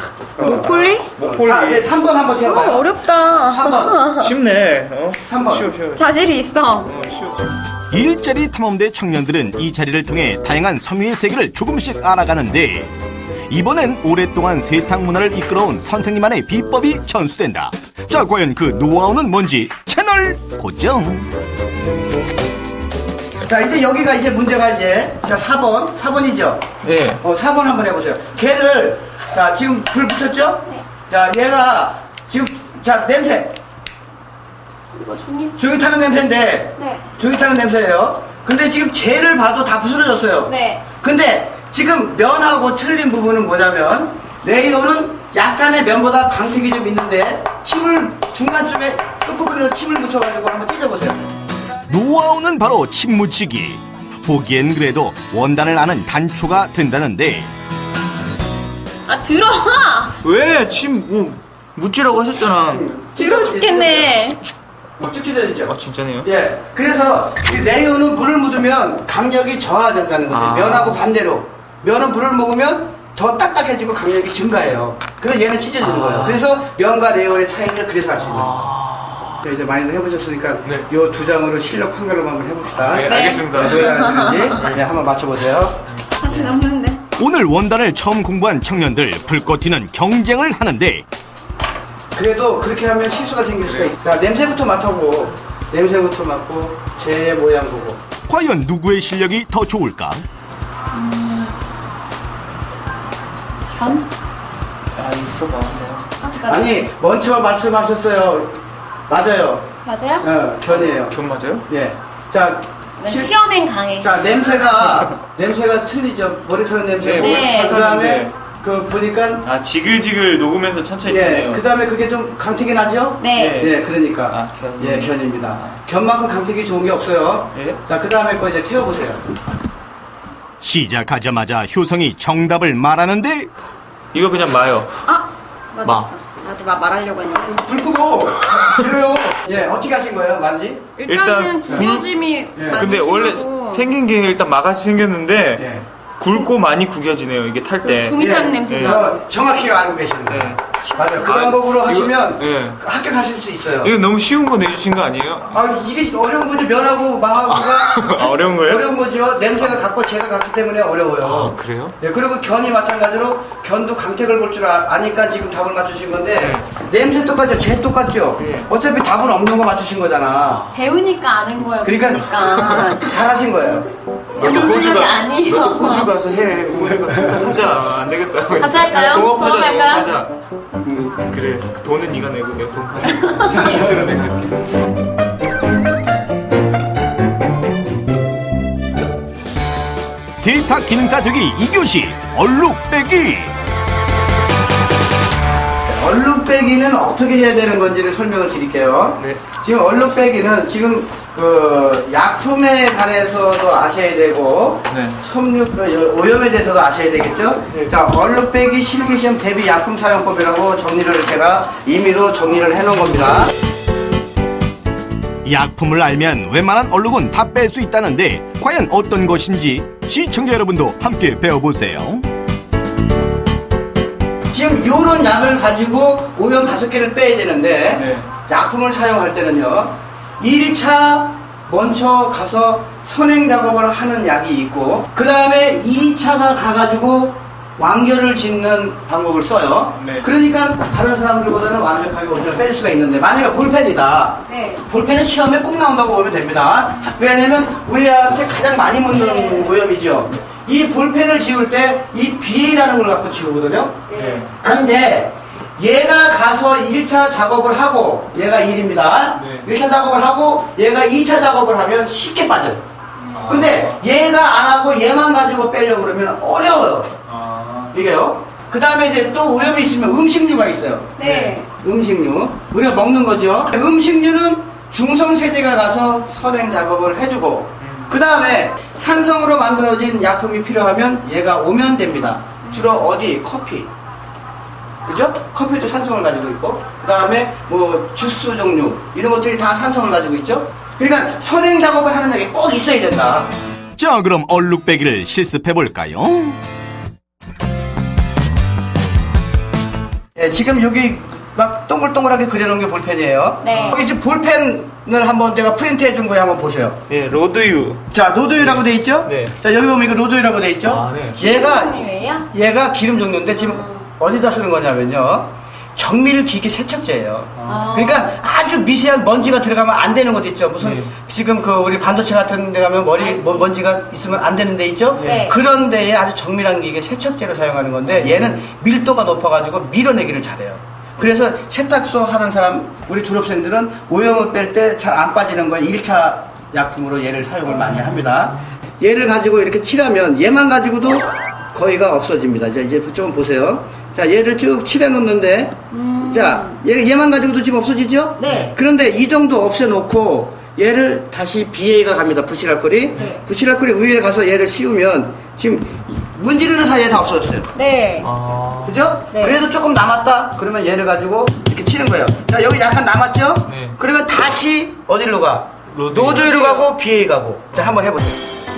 어. 폴리? 모폴리. 자, 이제 3번 한번 어, 태워봐요. 어렵다. 3번. 쉽네. 어? 삼 번. 쉬워 쉬워. 자질이 있어. 어, 쉬워 쉬워. 일자리 탐험대 청년들은 이 자리를 통해 다양한 섬유의 세계를 조금씩 알아가는데 이번엔 오랫동안 세탁 문화를 이끌어온 선생님만의 비법이 전수된다. 자, 과연 그 노하우는 뭔지 채널 고정. 자, 이제 여기가 이제 문제가 이제. 자, 4번. 4번이죠? 예. 어, 4번 한번 해보세요. 걔를, 자, 지금 불 붙였죠? 자, 얘가 지금, 자, 냄새. 이거 종이. 종이 타는 냄새인데, 네. 종이 타는 냄새예요. 근데 지금 쟤를 봐도 다 부스러졌어요. 네. 근데 지금 면하고 틀린 부분은 뭐냐면, 레이어는 약간의 면보다 강택이 좀 있는데, 침을 중간쯤에 끝부분에서 침을 묻혀가지고 한번 찢어보세요. 노하우는 바로 침 묻히기. 보기엔 그래도 원단을 아는 단초가 된다는데 아 들어와. 왜? 침 뭐, 묻지라고 하셨잖아. 들어 죽겠네. 어, 쭉 찢어지죠? 아 진짜네요? 예, 그래서 이 레이어는 물을 묻으면 강력이 저하된다는 거죠. 아. 면하고 반대로. 면은 물을 먹으면 더 딱딱해지고 강력이 증가해요. 그래서 얘는 찢어지는 아. 거예요. 그래서 면과 레이어의 차이를 그래서 알 수 있는 거예요. 네, 이제 많이들 해보셨으니까 네. 이두 장으로 실력 판가름 한번 해봅시다. 네, 알겠습니다. 네, 왜 하시는지 네, 한번 맞춰보세요. 사실 없는데. 오늘 원단을 처음 공부한 청년들 불꽃 튀는 경쟁을 하는데 그래도 그렇게 하면 실수가 생길 수가 있어요. 자, 냄새부터 맡아보고, 냄새부터 맡고, 제 모양 보고. 과연 누구의 실력이 더 좋을까? 견? 아 있어 봐. 아 잠깐. 아니, 먼저 말씀하셨어요. 맞아요. 맞아요? 어, 견이에요. 견 맞아요? 예. 자, 실- 시험엔 강해. 자 냄새가 냄새가 틀리죠. 머리털 냄새. 네. 그 다음에 냄새. 그 보니까 아 지글지글 녹으면서 천천히 예. 타네요. 그 다음에 그게 좀 강택이 나죠? 네. 예, 그러니까. 아, 견. 예, 견입니다. 견만큼 강택이 좋은 게 없어요. 예? 자, 그 다음에 거 이제 태워보세요. 시작하자마자 효성이 정답을 말하는데 이거 그냥 마요. 아 맞았어. 나도 막 말하려고 했는데. 불 끄고 들어요. 예, 어떻게 하신 거예요, 만지? 일단은 일단 구겨짐이 예. 많이 근데 원래 심하고 생긴 게 일단 마같이 생겼는데 예. 굵고 많이 구겨지네요. 이게 탈 때. 종이 예. 타는 냄새 예. 나. 어, 정확히 알고 계시는 거예요. 네. 맞아요. 그 아, 방법으로 이거- 하시면 예. 합격하실 수 있어요. 이거 너무 쉬운 거 내주신 거 아니에요? 아, 이게 어려운 거죠. 면하고 마하고가 아, 어려운 거예요? 어려운 거죠. 냄새가 같고 제가 같기 때문에 어려워요. 아 그래요? 예, 그리고 견이 마찬가지로 견도 강택을 볼 줄 아니까 지금 답을 맞추신 건데 냄새 똑같죠? 쟤 똑같죠? 네. 어차피 답은 없는 거 맞추신 거잖아. 배우니까 아는 거예요. 그러니까 배우니까. 잘하신 거예요. 너도 호주 가- 아니에요. 너도 호주 가서 해. 호주 가서 하자. 안 되겠다. 같이 할까요? 동업하자. 동업할까요? 동업하자. 음, 그래. 돈은 네가 내고 내가 돈 하자. 기술은 내가 할게. 세탁 기능사 되기 2교시 얼룩 빼기 얼룩 빼기는 어떻게 해야 되는 건지를 설명을 드릴게요. 네. 지금 얼룩 빼기는 지금 그 약품에 관해서도 아셔야 되고 네. 섬유 그 여- 오염에 대해서도 아셔야 되겠죠. 네. 자 얼룩 빼기 실기시험 대비 약품 사용법이라고 정리를 제가 임의로 정리를 해놓은 겁니다. 약품을 알면 웬만한 얼룩은 다 뺄 수 있다는데 과연 어떤 것인지 시청자 여러분도 함께 배워보세요 지금 요런 약을 가지고 오염 다섯 개를 빼야 되는데 네. 약품을 사용할 때는요 1차 먼저 가서 선행 작업을 하는 약이 있고 그 다음에 2차가 가가지고 완결을 짓는 방법을 써요. 네. 그러니까 다른 사람들보다는 완벽하게 오점을 뺄 수가 있는데 만약에 볼펜이다. 네. 볼펜은 시험에 꼭 나온다고 보면 됩니다. 왜냐면 우리한테 가장 많이 묻는 오염이죠. 이 볼펜을 지울 때 이 BA라는 걸 갖고 지우거든요. 네. 근데 얘가 가서 1차 작업을 하고 얘가 1입니다. 네. 1차 작업을 하고 얘가 2차 작업을 하면 쉽게 빠져요. 근데 얘가 안 하고 얘만 가지고 빼려고 그러면 어려워요. 아, 이게요. 그 다음에 이제 또 오염이 있으면 음식류가 있어요. 네. 음식류. 우리가 먹는 거죠. 음식류는 중성세제가 가서 선행 작업을 해주고, 그 다음에 산성으로 만들어진 약품이 필요하면 얘가 오면 됩니다. 주로 어디? 커피. 그죠? 커피도 산성을 가지고 있고, 그 다음에 뭐 주스 종류, 이런 것들이 다 산성을 가지고 있죠? 그러니까 선행 작업을 하는 게꼭 있어야 된다. 자, 그럼 얼룩 빼기를 실습해 볼까요? 예, 지금 여기 막 동글동글하게 그려놓은 게 볼펜이에요. 네. 여기 지금 볼펜을 한번 제가 프린트해 준 거에 한번 보세요. 네, 로드유. 자, 로드유라고 돼 있죠? 네. 자, 여기 보면 이거 로드유라고 돼 있죠? 아, 네. 얘가, 왜요? 얘가 기름 종류인데 지금 어디다 쓰는 거냐면요. 정밀 기계 세척제예요. 아. 그러니까 아주 미세한 먼지가 들어가면 안 되는 곳 있죠. 무슨 네. 지금 그 우리 반도체 같은 데 가면 머리 뭐 먼지가 있으면 안 되는 데 있죠. 네. 그런 데에 아주 정밀한 기계 세척제를 사용하는 건데 얘는 밀도가 높아가지고 밀어내기를 잘해요. 그래서 세탁소 하는 사람 우리 졸업생들은 오염을 뺄 때 잘 안 빠지는 거에 1차 약품으로 얘를 사용을 많이 합니다. 얘를 가지고 이렇게 칠하면 얘만 가지고도 거의가 없어집니다. 이제 이제 조금 보세요. 자, 얘를 쭉 칠해 놓는데 자, 얘, 얘만 가지고도 지금 없어지죠? 네. 그런데 이 정도 없애놓고 얘를 다시 BA가 갑니다. 부실할 거리. 네. 부실할 거리 위에 가서 얘를 씌우면 지금 문지르는 사이에 다 없어졌어요. 네. 아, 그죠? 네. 그래도 조금 남았다? 그러면 얘를 가지고 이렇게 치는 거예요. 자, 여기 약간 남았죠? 네. 그러면 다시 어디로 가? 로드. 노드로 가고 BA 가고. 자, 한번 해보세요.